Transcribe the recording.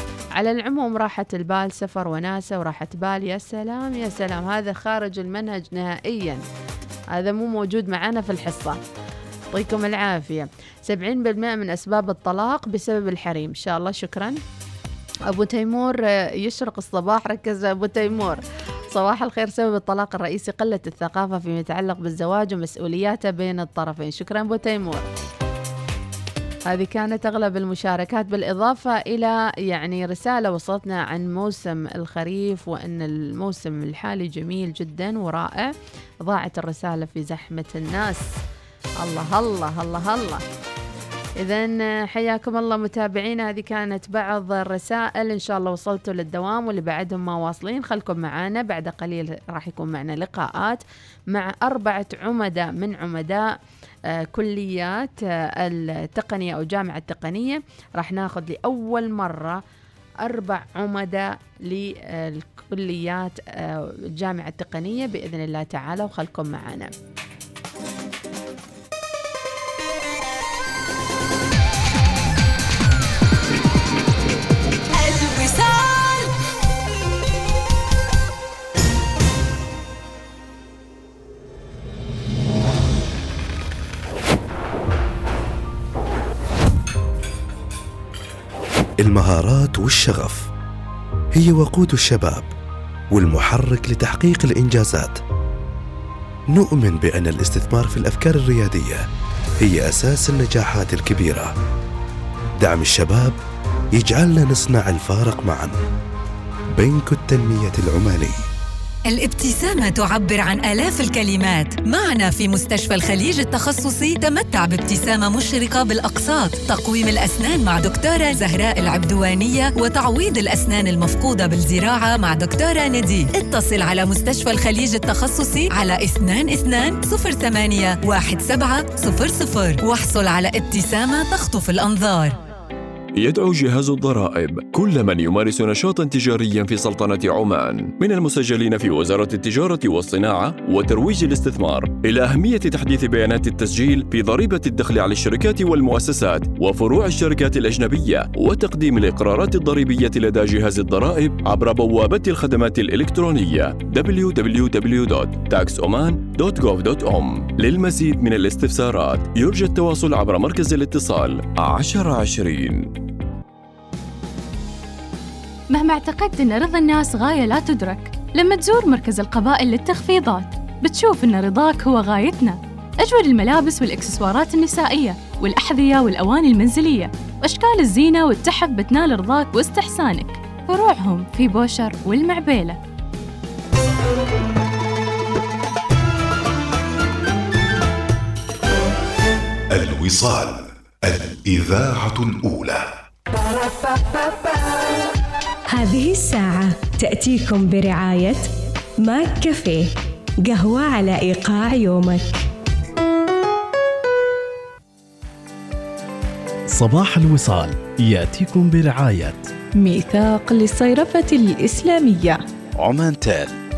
على العموم راحة البال سفر وناسة وراحة بال. يا سلام يا سلام. هذا خارج المنهج نهائيا. هذا مو موجود معنا في الحصة. يعطيكم العافية. 70% من أسباب الطلاق بسبب الحريم. إن شاء الله شكرا. أبو تيمور آه، يشرق الصباح. ركز أبو تيمور. صباح الخير. سبب الطلاق الرئيسي قلة الثقافة فيما يتعلق بالزواج ومسؤولياته بين الطرفين. شكرا أبو تيمور. هذه كانت أغلب المشاركات. بالإضافة إلى يعني رسالة وصلتنا عن موسم الخريف وأن الموسم الحالي جميل جدا ورائع. ضاعت الرسالة في زحمة الناس. الله الله الله الله. إذا حياكم الله متابعينا هذه كانت بعض الرسائل. إن شاء الله وصلتوا للدوام واللي بعدهم ما واصلين خلكم معانا. بعد قليل راح يكون معنا لقاءات مع أربعة عمداء من عمداء آه، كليات آه، التقنية أو جامعة التقنية. راح ناخذ لأول مرة أربع عمداء للكليات آه، الجامعة التقنية بإذن الله تعالى وخلكم معنا. المهارات والشغف. هي وقود الشباب والمحرك لتحقيق الإنجازات. نؤمن بأن الاستثمار في الأفكار الريادية هي أساس النجاحات الكبيرة. دعم الشباب يجعلنا نصنع الفارق معا بنك التنمية العمالي الابتسامة تعبر عن آلاف الكلمات. معنا في مستشفى الخليج التخصصي تمتع بابتسامة مشرقة بالأقساط. تقويم الأسنان مع دكتورة زهراء العبدوانية وتعويض الأسنان المفقودة بالزراعة مع دكتورة ندي اتصل على مستشفى الخليج التخصصي على 22 08 1700 واحصل على ابتسامة تخطف الأنظار. يدعو جهاز الضرائب. كل من يمارس نشاطا تجاريا في سلطنة عمان. من المسجلين في وزارة التجارة والصناعة وترويج الاستثمار. إلى أهمية تحديث بيانات التسجيل في ضريبة الدخل على الشركات والمؤسسات وفروع الشركات الأجنبية وتقديم الإقرارات الضريبية لدى جهاز الضرائب عبر بوابة الخدمات الإلكترونية www.taxoman.gov.om للمزيد من الاستفسارات يرجى التواصل عبر مركز الاتصال 1020 مهما اعتقدت أن رضا الناس غاية لا تدرك لما تزور مركز القبائل للتخفيضات بتشوف أن رضاك هو غايتنا. أجود الملابس والإكسسوارات النسائية والأحذية والأواني المنزلية وأشكال الزينة والتحف بتنال رضاك واستحسانك. فروعهم في بوشر والمعبيلة. الوصال الإذاعة الأولى. هذه الساعة تأتيكم برعاية ماك كافيه قهوة على إيقاع يومك. صباح الوصال يأتيكم برعاية ميثاق للصيرفة الإسلامية. عمان تال